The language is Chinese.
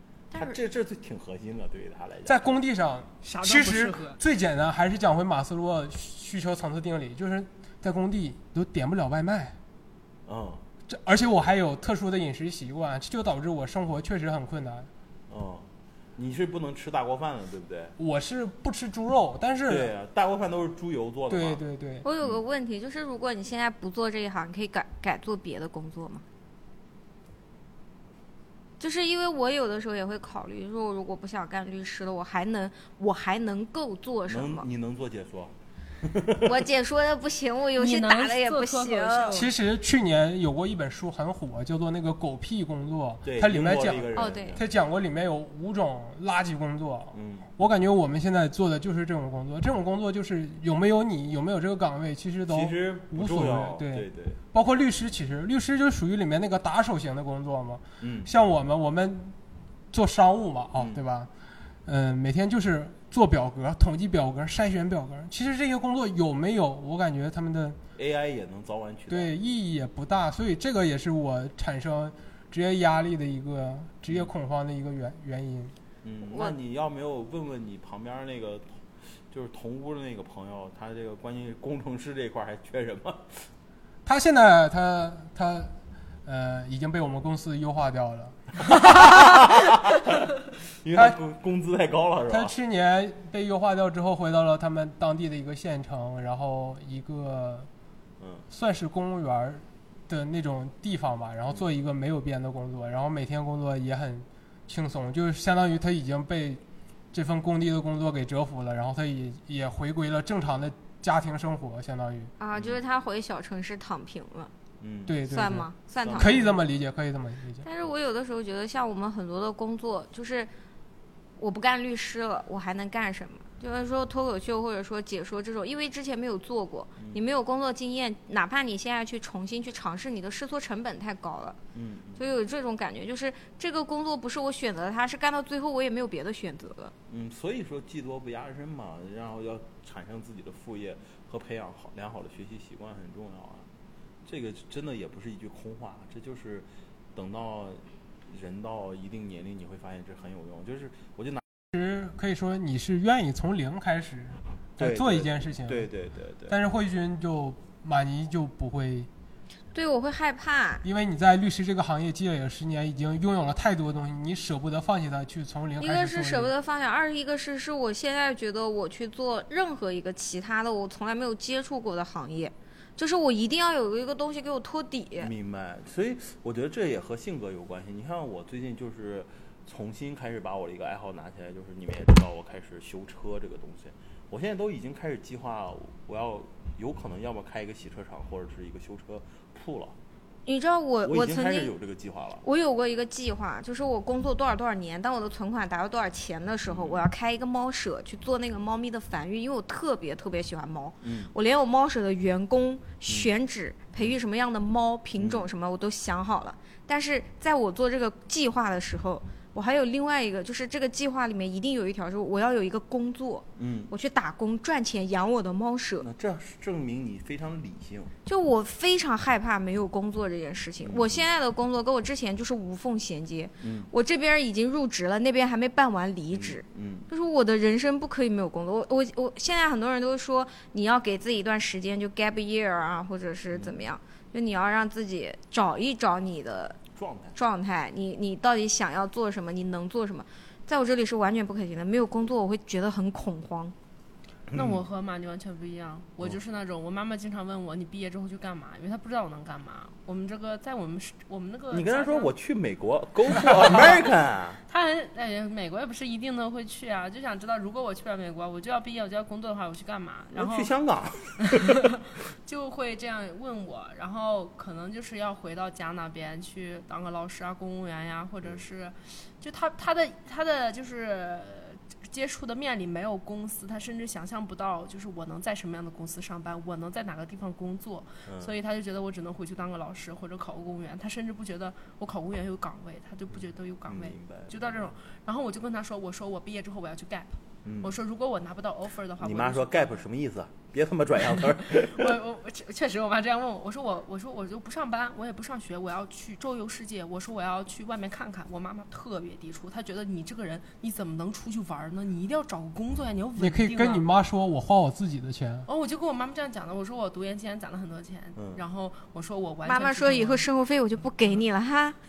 他这这就挺核心了，对于他来讲。在工地上，啥都其不适实合。最简单还是讲回马斯洛需求层次定理，就是在工地都点不了外卖。嗯这而且我还有特殊的饮食习惯，这就导致我生活确实很困难。嗯，你是不能吃大锅饭的，对不对？我是不吃猪肉，但是对啊，大锅饭都是猪油做的嘛。对对对，我有个问题，就是如果你现在不做这一行，你可以改改做别的工作吗？就是因为我有的时候也会考虑，说我如果不想干律师了，我还能我还能够做什么嗯能？你能做解说？我姐说的不行，我游戏你能打的也不做行脱。口秀其实去年有过一本书很火，叫做那个狗屁工作对，，它里面英国讲的一个人哦对它讲过里面有五种垃圾工作。嗯，我感觉我们现在做的就是这种工作，这种工作就是有没有你有没有这个岗位，其实都其实不无所重要。谓对对对，包括律师，其实律师就属于里面那个打手型的工作嘛。嗯，像我们，我们做商务嘛，哦嗯，对吧？嗯，每天就是做表格、统计表格、筛选表格。其实这些工作有没有，我感觉他们的 AI 也能早晚取代。对意义也不大，所以这个也是我产生职业压力的一个职业恐慌的一个原原因。嗯，我那你要没有问问你旁边那个同，就是同屋的那个朋友，他这个关于工程师这块儿还缺人吗？他现在他他呃已经被我们公司优化掉了。因为他他工工资太高了，是哎啊他吧？去年被优化掉之后，回到了他们当地的一个县城，然后一个嗯，算是公务员儿的那种地方吧，然后做一个没有编的工作，然后每天工作也很轻松，就是相当于他已经被这份工地的工作给折服了，然后他也也回归了正常的家庭生活，相当于啊，就是他回小城市躺平了，嗯，对对对算吗？算躺平。可以这么理解，可以这么理解。但是我有的时候觉得，像我们很多的工作，就是我不干律师了，我还能干什么？就是说脱口秀或者说解说这种，因为之前没有做过，你没有工作经验，哪怕你现在去重新去尝试，你的试错成本太高了，嗯，嗯就有这种感觉，就是这个工作不是我选择的，它是干到最后我也没有别的选择了。嗯，所以说技多不压身嘛，然后要产生自己的副业和培养好良好的学习习惯很重要啊。这个真的也不是一句空话，这就是等到人到一定年龄，你会发现这很有用。就是我就拿其实可以说你是愿意从零开始来对做一对件事情，对对对对，嗯但是慧君就马尼就不会。对，我会害怕，因为你在律师这个行业积累了十年，已经拥有了太多东西，你舍不得放弃它，去从零一个开始是做舍不这个。得放下，二一个是是我现在觉得我去做任何一个其他的我从来没有接触过的行业，就是我一定要有一个东西给我托底。明白，所以我觉得这也和性格有关系。你看我最近就是重新开始把我的一个爱好拿起来，就是你们也知道我开始修车这个东西，我现在都已经开始计划我要有可能要么开一个洗车场或者是一个修车铺了，你知道我我已经曾开始经有这个计划了。我有过一个计划，就是我工作多少多少年，当我的存款达到多少钱的嗯时候，我要开一个猫舍去做那个猫咪的繁育，因为我特别特别喜欢猫。嗯，我连我猫舍的员工选址、培育什么样的猫品嗯种什么我都想好了，但是在我做这个计划的时候，我还有另外一个，就是这个计划里面一定有一条是我要有一个工作，嗯，我去打工赚钱养我的猫舍。那这是证明你非常理性。就我非常害怕没有工作这件事情嗯。我现在的工作跟我之前就是无缝衔接，嗯我这边已经入职了，那边还没办完离职。嗯，就是我的人生不可以没有工作。我我我现在很多人都说你要给自己一段时间，就 gap year 啊，或者是怎么嗯样，就你要让自己找一找你的嗯状态。状态，你你到底想要做什么，你能做什么。在我这里是完全不可行的，没有工作我会觉得很恐慌。那嗯我和马尼完全不一样，哦我就是那种，我妈妈经常问我你毕业之后去干嘛，因为她不知道我能干嘛。我们这个在我们是我们那个，你跟他说我，去美国，Go to America。她很哎呀，美国也不是一定都会去啊，就想知道如果我去了美国，我就要毕业，我就要工作的话，我去干嘛？ 然后啊去香港，就会这样问我，然后可能就是要回到家那边去当个老师啊、公务员呀、或者嗯是，就他他的他的就是呃接触的面里没有公司，他甚至想象不到就是我能在什么样的公司上班，我能在哪个地方工作，所以以他就觉得我只能回去当个老师或者考个公务员，他甚至不觉得我考公务员有岗位，他就不觉得有岗位。明白。就到这种，然后我就跟他说：“我说我毕业之后我要去 gap，、嗯我说如果我拿不到 offer 的话，你我妈就说 gap 什么意思？啊别他妈转洋词儿。我我我确确实，我妈这样问我，我说我我说我就不上班，我也不上学，我要去周游世界。我说我要去外面看看。我妈妈特别抵触，她觉得你这个人你怎么能出去玩呢？你一定要找个工作呀，你要稳定、啊。你可以跟你妈说，我花我自己的钱。哦，我就跟我妈妈这样讲的，我说我读研期间攒了很多钱，嗯然后我说我完全妈妈是说这以种后生活费我就不给你了嗯哈。